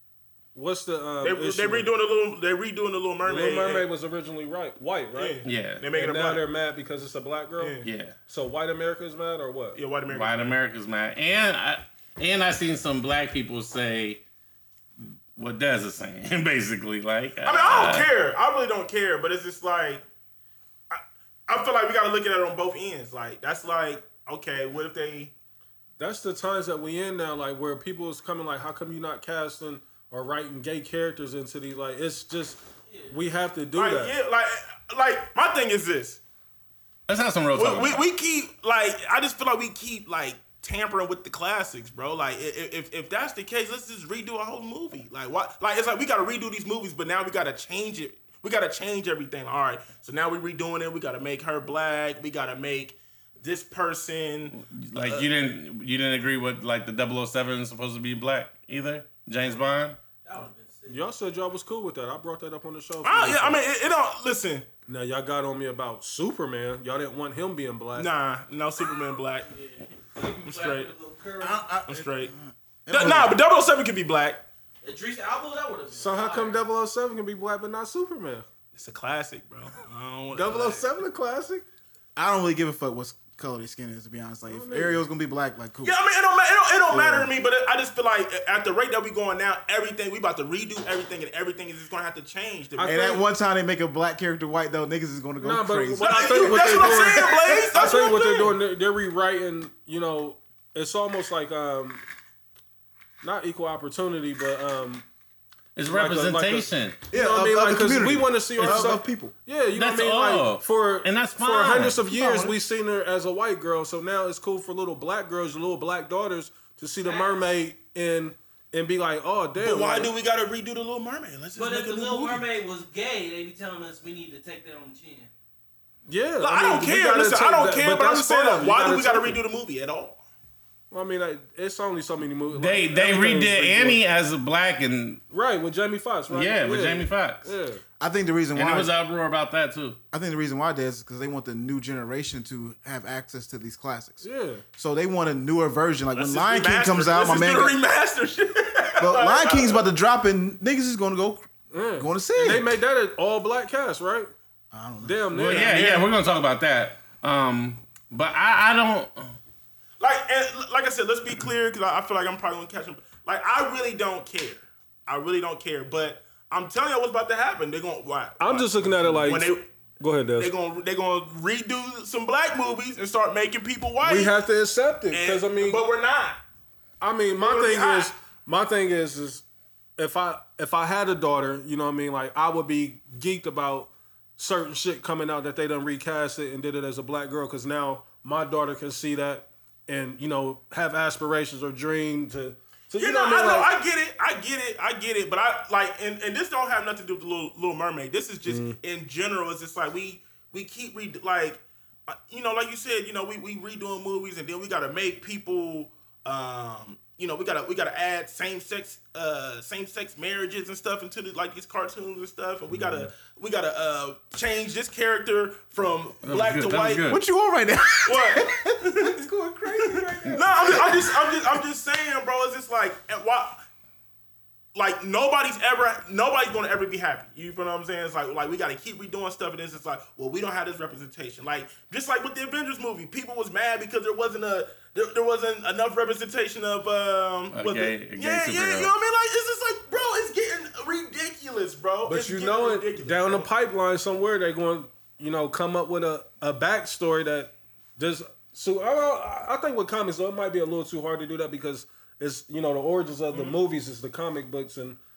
what's the um, They, issue? they redoing the little. They redoing the Little Mermaid. Little Mermaid was originally right, white, Yeah. right? yeah, They And making it a now black. they're mad because it's a black girl. Yeah. yeah. So white America is mad or what? Yeah, white American. White America's mad, and I and I seen some black people say what Des is saying basically like uh, I mean, I don't care. I really don't care. But it's just like, I, I feel like we gotta look at it on both ends. Like that's like, okay, what if they? That's the times that we in now, like where people is coming like, how come you not casting or writing gay characters into these? Like it's just we have to do Like that. yeah, like like my thing is this. Let's have some real talk. We, we, we keep like I just feel like we keep like tampering with the classics, bro. Like i- i- if if that's the case, let's just redo a whole movie. Like what? Like it's like we gotta redo these movies, but now we gotta change it. We gotta change everything. All right, so now we're redoing it. We gotta make her black. We gotta make this person. Like you didn't you didn't agree with like the 007 is supposed to be black either? James Bond? That would have been sick. Y'all said y'all was cool with that. I brought that up on the show. for I, you. Ah, yeah, I mean, it, it don't listen. now y'all got on me about Superman. Y'all didn't want him being black. Nah, no Superman black. I'm Black straight. with a little curl. I'm straight. Th- Nah, but 007 could be black. Idris Elba, that would have been. So how come fire. 007 can be black but not Superman? It's a classic, bro. I don't wanna- 007 a classic? I don't really give a fuck what color their skin is, to be honest. Like, if Ariel's gonna be black, like, cool. Yeah, I mean, it don't, ma- it don't, it don't matter to me, but I just feel like at the rate that we going now, everything, we about to redo everything, and everything is just going to have to change. To- And at one time they make a black character white though, niggas is gonna go Nah, but crazy. what I That's think what what they're I'm doing- saying, Blaze. I That's think what what I'm they're doing, saying. they're, they're rewriting. You know, it's almost like um, not equal opportunity, but um, It's Like a- like a- representation. you know what I mean? of- of Like, the 'cause community. we want to see Of- ourselves. of people. Yeah, you That's know what I mean. all. Like for And that's for fine. hundreds of years, fine. we seen her as a white girl. So now it's cool for little black girls, little black daughters, to see the mermaid in and be like, oh damn. But why like, do we gotta redo the Little Mermaid? Let's just But make if a the new Little movie. Mermaid was gay, they be telling us we need to take that on the chin. Yeah, I, mean, don't we care. gotta Listen, I take don't that- care. But, I'm that's just saying, part of that. it. why do we You gotta take redo the movie at all? it. I mean, like, it's only so many movies. They like, they everything's redid redoing. Annie as a black and right with Jamie Foxx, right? yeah with Jamie Foxx, Yeah, I think the reason and why it was uproar about that too. I think the reason why it is because they want the new generation to have access to these classics. yeah. So they want a newer version. Like Let's when just Lion King remaster- comes let's out, my just man. do the got- remaster shit. But Lion King's about to drop, and niggas is gonna go, going to see They it. made that an all black cast, right? I don't know. Damn, Well, near. yeah, yeah, we're gonna talk about that. Um, but I I don't. like and, like I said, let's be clear because I, I feel like I'm probably gonna catch him. Like I really don't care. I really don't care. But I'm telling you what's about to happen. They're gonna. Why, I'm why- just looking at it like. When they- go ahead, They're Des. gonna they're gonna redo some black movies and start making people white. We have to accept it And- because I mean, but we're not. I mean, my It'll be thing hot. is, my thing is, is if I if I had a daughter, you know what I mean, like I would be geeked about certain shit coming out that they done recast it and did it as a black girl because now my daughter can see that and you know have aspirations or dream to. to You know, I know, I get it, I get it, I get it, but I like, and, and this don't have nothing to do with the Little, Little Mermaid. This is Mm. just in general. It's just like we we keep re like, uh, you know, like you said, you know, we we redoing movies, and then we gotta make people, um, you know, we gotta we gotta add same sex uh same sex marriages and stuff into the, like these cartoons and stuff, and we gotta we gotta uh change this character from black good, to Mm. that was white. good. What you on right now? What? it's going crazy right now. No, I'm just, I'm just, I'm just, I'm just saying, bro. It's just like, and why, like nobody's ever, nobody's gonna ever be happy. You feel what I'm saying? It's like, like we gotta keep redoing stuff, and it's just like, well, we don't have this representation. Like, just like with the Avengers movie, people was mad because there wasn't a, there, there wasn't enough representation of, um, A was gay- it- a gay yeah, yeah. You know superhero. what I mean? Like, it's just like, bro, it's getting ridiculous, bro. But It's you getting know it ridiculous, down the bro. pipeline somewhere they're going to you know come up with a a backstory that does. So I don't- I, I think with comics though it might be a little too hard to do that because it's you know the origins of the movies is the comic books and